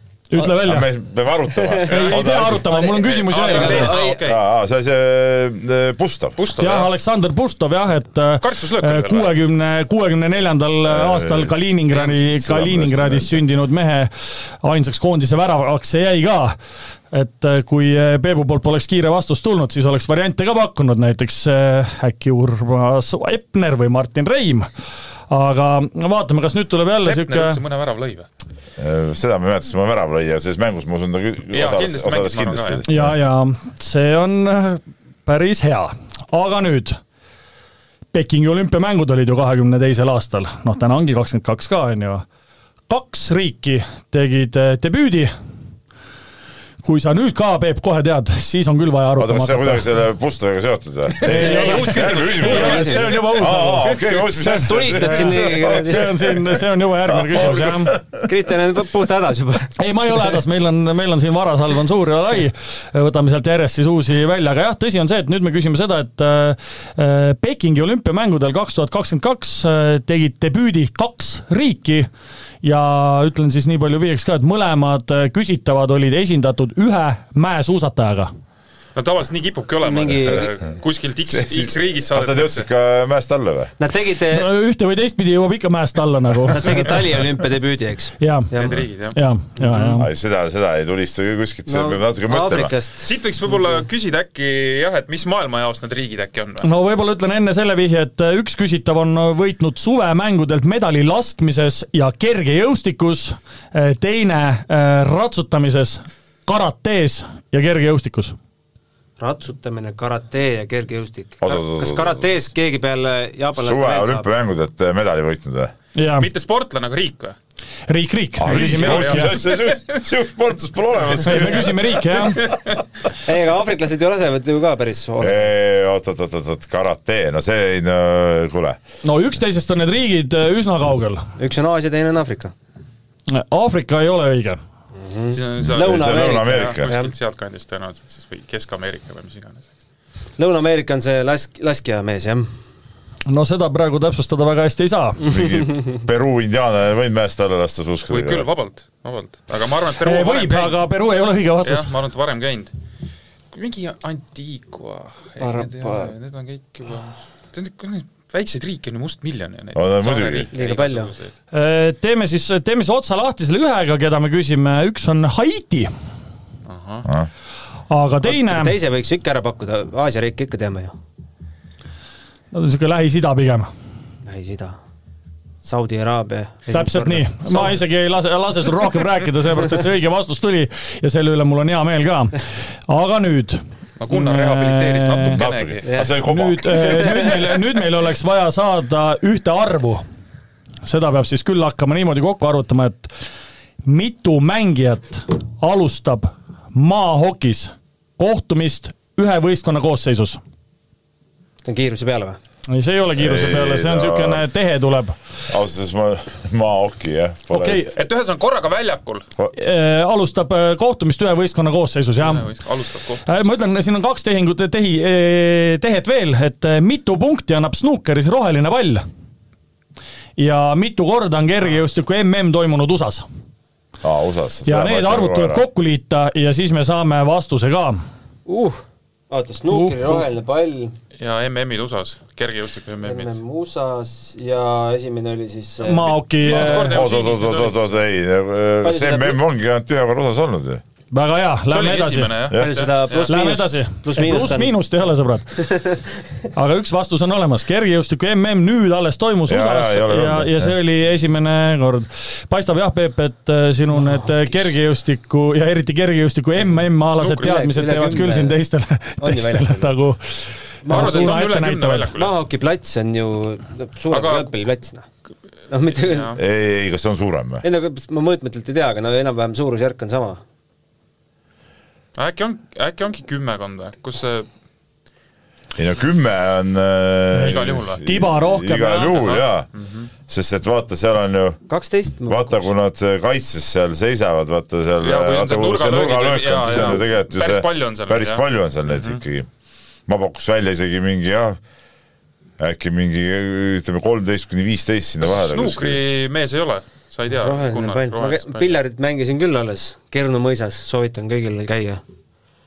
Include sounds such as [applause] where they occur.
ütle välja . me peame arutama . ei , ei pea . arutama , mul on küsimusi Kadriorg Kadri- veel . läks , Ai- okei , aa , see , see äh, Pustov . Pustov jah , jah , Aleksander Pustov jah , et äh, Kartsuslöök oli veel kuuekümne , kuuekümne neljandal aastal Kaliningradi , Jah, Kaliningradis südamest. sündinud mehe ainsaks koondise väravaks see jäi ka . et äh, kui äh, Peebu poolt poleks kiire vastus tulnud , siis oleks variante ka pakkunud , näiteks äh, äkki Urmas Epner või Martin Reim . aga no vaatame , kas nüüd tuleb jälle Seppner sihuke üldse mõne värava lõi või ? Äh, seda ma ei mäleta , sest ma olen värav lõi ja selles mängus ma usun , ta kü- Jaa, osales , kindlasti mängis, osales ma arvan ka, kindlasti . ja , ja see on äh, päris hea , aga nüüd . Pekingi olümpiamängud olid ju kahekümne teisel aastal , noh täna ongi kakskümmend kaks ka , on ju . kaks riiki tegid äh, debüüdi . kui sa nüüd ka , Peep , kohe tead , siis on küll vaja oota , arutama kas see on kuidagi hakata . selle Pustoviga seotud või ? Ei, ei, uus küsimus . [laughs] see on [laughs] juba uus aa , asi . okei , uus küsimus . tulistad siin [laughs] nii , see on siin , see on juba järgmine küsimus , jah Kristjan on pu- puht hädas juba . ei , ma ei ole hädas , meil on , meil on siin varasalv on suur ja lai , võtame sealt järjest siis uusi välja , aga jah , tõsi on see , et nüüd me küsime seda , et äh, Pekingi olümpiamängudel kaks tuhat kakskümmend kaks äh, tegid debüüdi kaks riiki ja ütlen siis nii palju viieks ka , et mõlemad äh, küsitavad olid esindatud ühe mäesuusatajaga . no tavaliselt nii kipubki olema , Mingi- et äh, kuskilt X , X riigist kas nad saadetakse jõudsid . ka mäest alla või ? Nad tegid , äh, ühte või teistpidi jõuab ikka mäest alla nagu nad tegid taliolümpia debüüdi , eks ? ja , ja , Need riigid jah . ja , ja , ei , seda , seda ei tulista ju kuskilt , see peab natuke mõtlema . Aafrikast . siit võiks võib-olla küsida äkki jah , et mis maailmajaos need riigid äkki on või ? no võib-olla ütlen enne selle vihje , et äh, üks küsitav on võitnud suvemängudelt medali laskmises ja kergejõustikus , teine äh, ratsutamises , karates ja kergejõustikus . ratsutamine , karate ja kergejõustik . Oot, oot, oot, kas oot, karates keegi peale jaapanlaste suve veel saab ? olümpiamängudelt medali võitnud või ? ja mitte sportlane , aga riik või ? riik , riik . jaa, jaa. sihukest sportlast pole olemas . me küsime riike jah , ei , aga aafriklased ju lasevad ju ka päris hoo- oot , oot , oot , oot , oot , karate , no see ei no kuule , no üksteisest on need riigid äh, üsna kaugel . üks on Aasia , teine on Aafrika . Aafrika ei ole õige . Mm. Lõuna-Ameerika. kuskilt sealtkandist tõenäoliselt siis või Kesk-Ameerika või mis iganes . Lõuna-Ameerika on see lask- , laskja mees , jah ? no seda praegu täpsustada väga hästi ei saa . mingi Peru indiaanlane võib mäest alla lasta suuskadega . võib küll , vabalt , vabalt , aga ma arvan , et Peru on varem võib , käinud. aga Peru ei ole õige vastus jah , ma arvan , et varem käinud . mingi Antigua , need ei ole Barba- , need on kõik juba , tead , kui neid väikseid riike on ju mustmiljon ju neid On, on muidugi. Liiga palju. . Äh, teeme siis , teeme siis otsa lahti selle ühega , keda me küsime , üks on Haiti . Ah. aga teine , teise võiks ju ikka ära pakkuda , Aasia riike ikka teame ju . niisugune Lähis-Ida pigem , Lähis-Ida , Saudi Araabia . täpselt nii . ma isegi ei lase , lase sul rohkem rääkida , sellepärast et see õige vastus tuli ja selle üle mul on hea meel ka . aga nüüd , no Gunnar rehabiliteeris natuke , natukenegi . aga see oli kobar . nüüd , äh, nüüd meil , nüüd meil oleks vaja saada ühte arvu . seda peab siis küll hakkama niimoodi kokku arvutama , et mitu mängijat alustab maahokis kohtumist ühe võistkonna koosseisus see on kiiruse peale või ? ei , see ei ole kiiruse Ei, peale , see on no. niisugune tehe tuleb . ausalt öeldes ma , ma okei jah . Okei. et ühesõnaga korraga väljakul alustab äh, kohtumist ühe võistkonna koosseisus , jah ? alustab kohtumine . ma ütlen , siin on kaks tehingut , tehi , tehet veel , et äh, mitu punkti annab snuukeris roheline pall . ja mitu korda on kergejõustiku MM toimunud USA-s . aa , Ah, USA-s . ja need arvud tuleb . kokku liita ja siis me saame vastuse ka . uh , vaata , snuukri Uh, uh. roheline pall , ja MM-id USA-s , kergejõustiku MM-id . MM USA-s ja esimene oli siis Maoki äh, Korda- oot , oot , oot , oot , oot , oot , ei , kas seda- MM ongi ainult ühe korra osas olnud ju ? väga hea , see lähme oli edasi esimene jah ? palju seda Läheme pluss-miinust edasi , pluss-miinust on? pluss-miinust ei ole , sõbrad . [laughs] aga üks vastus on olemas , kergejõustiku MM nüüd alles toimus Jaa, USA-s jaa, ei ja ole , ja, olnud, ja see jah. oli esimene kord . paistab jah , Peep , et äh, sinu need äh, kergejõustiku ja eriti kergejõustiku MM-alased Snukris teadmised üle- üle teevad küll kümne. siin teistele , On ju [laughs] teistele väljakul? nagu ma arvan , et suuna on ette üle kümne näitavad . väljakul . Mahoki plats on ju no, suurem Aga- kui jalgpalliplats , noh . noh , mitte küll , Jaa. ei , ei , kas see on suurem või ? ei no ma mõõtmetelt ei tea , aga no enam-vähem suurusjärk on sama . äkki on , äkki ongi kümmekond või , kus see ei no kümme on äh, Igal juhul või? Mhm. Tiba rohkem, jah. igal juhul jaa mm , -hmm. sest et vaata , seal on ju , kaksteist vaata , kui nad äh, kaitses seal seisavad , vaata seal , Jaa, kui on vaata see kui see nurgalöögid nurgalöök või- on , jaa, siis on jaa. ju tegelikult ju Päris see palju on seal neid, päris jah. Mhm. palju on seal neid ikkagi . ma pakuks välja isegi mingi jah , äkki mingi ütleme kolmteist kuni viisteist sinna kas vahele . snuukri mees ei ole ? sa ei tea , roheline pall , ma kä- pillarit mängisin küll alles Kernu mõisas , soovitan kõigil käia .